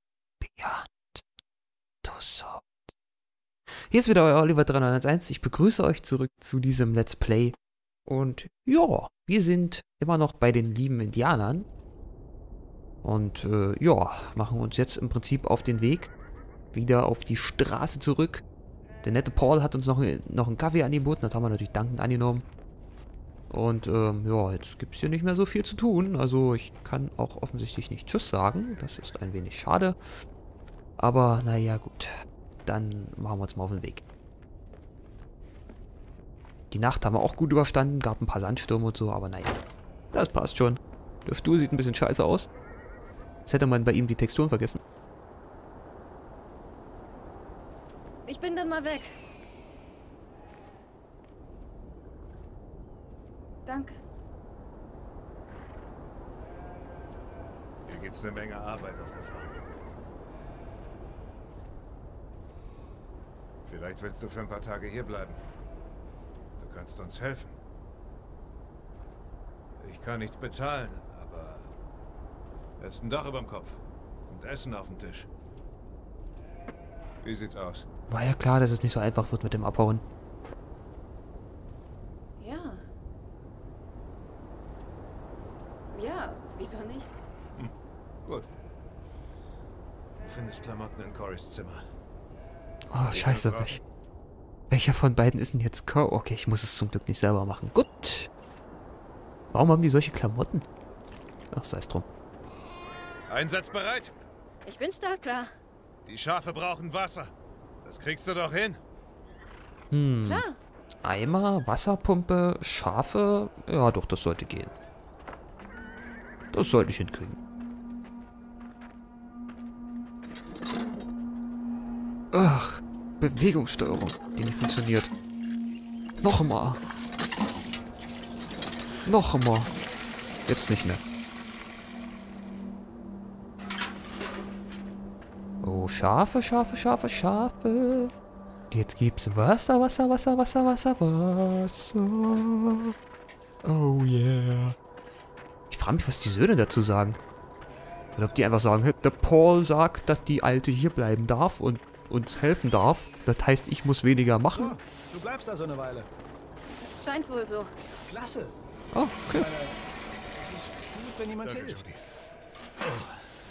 Beyond Two Souls. Hier ist wieder euer Oliver 301. Ich begrüße euch zurück zu diesem Let's Play. Und ja, wir sind immer noch bei den lieben Indianern. Und äh, ja, machen uns jetzt im Prinzip auf den Weg wieder auf die Straße zurück. Der nette Paul hat uns noch, noch einen Kaffee angeboten, das haben wir natürlich dankend angenommen. Und ähm, ja, jetzt gibt es hier nicht mehr so viel zu tun. Also ich kann auch offensichtlich nicht Tschüss sagen. Das ist ein wenig schade. Aber naja, gut. Dann machen wir uns mal auf den Weg. Die Nacht haben wir auch gut überstanden. Gab ein paar Sandstürme und so, aber naja. Das passt schon. Der Stuhl sieht ein bisschen scheiße aus. Jetzt hätte man bei ihm die Texturen vergessen. Ich bin dann mal weg. Danke. Hier gibt's eine Menge Arbeit auf der Farm. Vielleicht willst du für ein paar Tage hierbleiben. Du kannst uns helfen. Ich kann nichts bezahlen, aber es ist ein Dach über dem Kopf und Essen auf dem Tisch. Wie sieht's aus? War ja klar, dass es nicht so einfach wird mit dem Abhauen. Ja. Ja, wieso nicht? Gut. Du findest Corys Zimmer. Oh, scheiße. Welch, welcher von beiden ist denn jetzt Co? Okay, ich muss es zum Glück nicht selber machen. Gut. Warum haben die solche Klamotten? Ach, sei es drum. Einsatzbereit? Ich bin startklar. Die Schafe brauchen Wasser. Das kriegst du doch hin. Hm. Klar. Eimer, Wasserpumpe, Schafe. Ja, doch, das sollte gehen. Das sollte ich hinkriegen. Ach, Bewegungssteuerung, die nicht funktioniert. Noch einmal. Noch einmal. Jetzt nicht mehr. Oh, Schafe, Schafe, Schafe, Schafe. Jetzt gibt's Wasser, Wasser, Wasser, Wasser, Wasser, Wasser. Oh yeah. Ich frage mich, was die Söhne dazu sagen. Oder ob die einfach sagen, "Hey, der Paul sagt, dass die Alte hier bleiben darf und uns helfen darf. Das heißt, ich muss weniger machen. Ah, du bleibst da so eine Weile. Es scheint wohl so. Klasse. Oh, okay. Es ist gut, wenn jemand Danke, hilft. Judy.